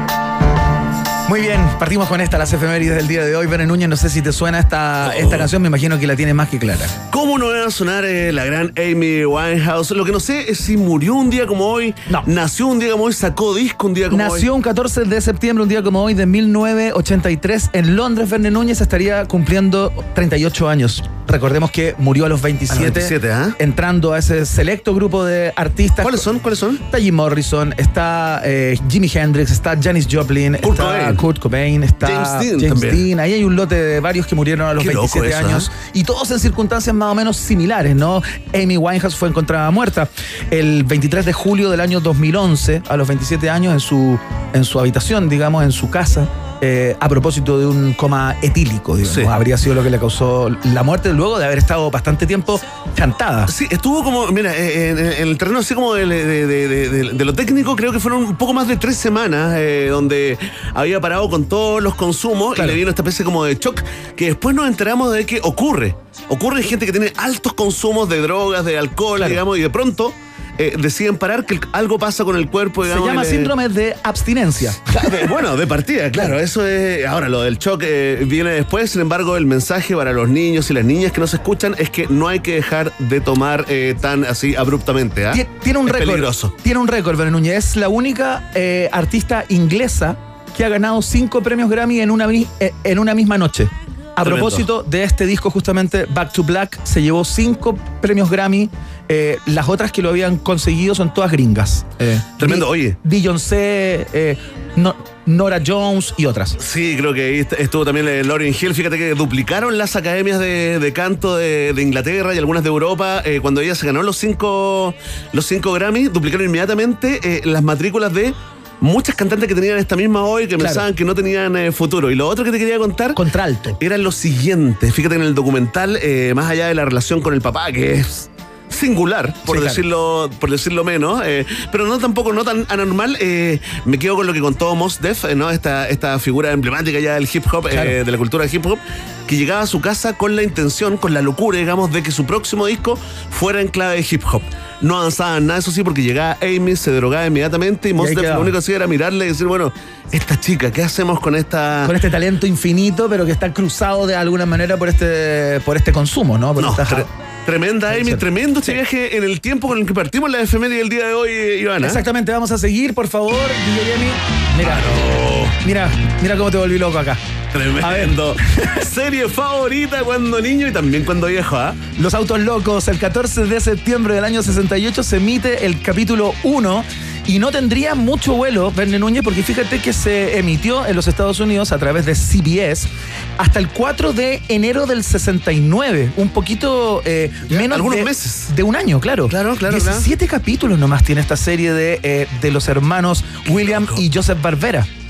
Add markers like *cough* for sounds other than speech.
Muy bien, partimos con esta, las efemérides del día de hoy. Beren Núñez, no sé si te suena esta, esta canción, me imagino que la tienes más que clara. ¿Cómo no va a sonar eh, la gran Amy Winehouse? Lo que no sé es si murió un día como hoy, No. nació un día como hoy, sacó disco un día como hoy. Nació un 14 de septiembre, un día como hoy, de 1983, en Londres. Verne Núñez estaría cumpliendo 38 años. Recordemos que murió a los 27, A los 27, ¿ah? entrando a ese selecto grupo de artistas. ¿Cuáles son? ¿Cuáles son? Está Jim Morrison, está eh, Jimi Hendrix, está Janis Joplin, Kurt está Cobain. Kurt Cobain, está James Dean también. Dean. Ahí hay un lote de varios que murieron a los Qué loco 27 eso, años ¿eh? y todos en circunstancias más o menos similares, ¿no? Amy Winehouse fue encontrada muerta el 23 de julio del año 2011, a los 27 años, en su, en su habitación, digamos, en su casa. Eh, a propósito de un coma etílico, digamos, Sí. habría sido lo que le causó la muerte luego de haber estado bastante tiempo chantada. Sí, estuvo como, mira, eh, en, en el terreno así como de, de- de- de- de- de lo técnico, creo que fueron un poco más de tres semanas eh, donde había parado con todos los consumos Claro. y le vino esta especie como de shock que después nos enteramos de que ocurre. Ocurre en gente que tiene altos consumos de drogas, de alcohol, Claro. digamos, y de pronto eh, deciden parar que algo pasa con el cuerpo, Se digamos. llama y le- síndrome de abstinencia. de- bueno, de partida, claro, eso es. Ahora, lo del shock eh, viene después, sin embargo, el mensaje para los niños y las niñas que nos escuchan es que no hay que dejar de tomar eh, tan así abruptamente. ¿ah? Tie- Tiene un récord. peligroso. Tiene un récord, Belén Núñez. Es la única artista inglesa que ha ganado cinco premios Grammy en una, en una misma noche. A Tremendo. propósito de este disco, justamente Back to Black, se llevó cinco premios Grammy. Eh, las otras que lo habían conseguido son todas gringas. Eh, Tremendo, oye. Beyoncé, eh, No- Nora Jones y otras. Sí, creo que ahí est- estuvo también Lauryn Hill. Fíjate que duplicaron las academias de, de canto de, de Inglaterra y algunas de Europa. eh, cuando ella se ganó los cinco, los cinco Grammy, duplicaron inmediatamente eh, las matrículas de muchas cantantes que tenían esta misma hoy que Claro. pensaban que no tenían eh, futuro. Y lo otro que te quería contar. Contralto. era lo siguiente. Fíjate en el documental, eh, más allá de la relación con el papá, que es singular, por Sí, claro. decirlo, por decirlo menos, eh, pero no tampoco no tan anormal. eh, me quedo con lo que contó Mos Def, eh, ¿no? Esta, esta figura emblemática ya del hip hop, eh, Claro. de la cultura hip hop, que llegaba a su casa con la intención, con la locura, digamos, de que su próximo disco fuera en clave de hip hop. No avanzaba en nada, eso sí, porque llegaba Amy, se drogaba inmediatamente y Mos lo único que hacía era mirarle y decir, bueno, esta chica, ¿qué hacemos con esta...? Con este talento infinito, pero que está cruzado de alguna manera por este, por este consumo, ¿no? Por No, esta- tremenda Amy, tremendo este viaje en el tiempo con el que partimos la efeméride del día de hoy, Ivana. Exactamente, vamos a seguir, por favor, DJ. Mira, mira, mira cómo te volví loco acá. Tremendo. *laughs* Serie favorita cuando niño y también cuando viejo, ¿ah? Los Autos Locos, el 14 de septiembre del año 68 se emite el capítulo 1 y no tendría mucho vuelo, Verne Núñez, porque fíjate que se emitió en los Estados Unidos a través de CBS hasta el 4 de enero del 69, un poquito eh, Ya, menos algunos de, meses. de un año, claro. Claro, claro, 17 capítulos nomás tiene esta serie de, eh, de los hermanos William y Joseph Barbera.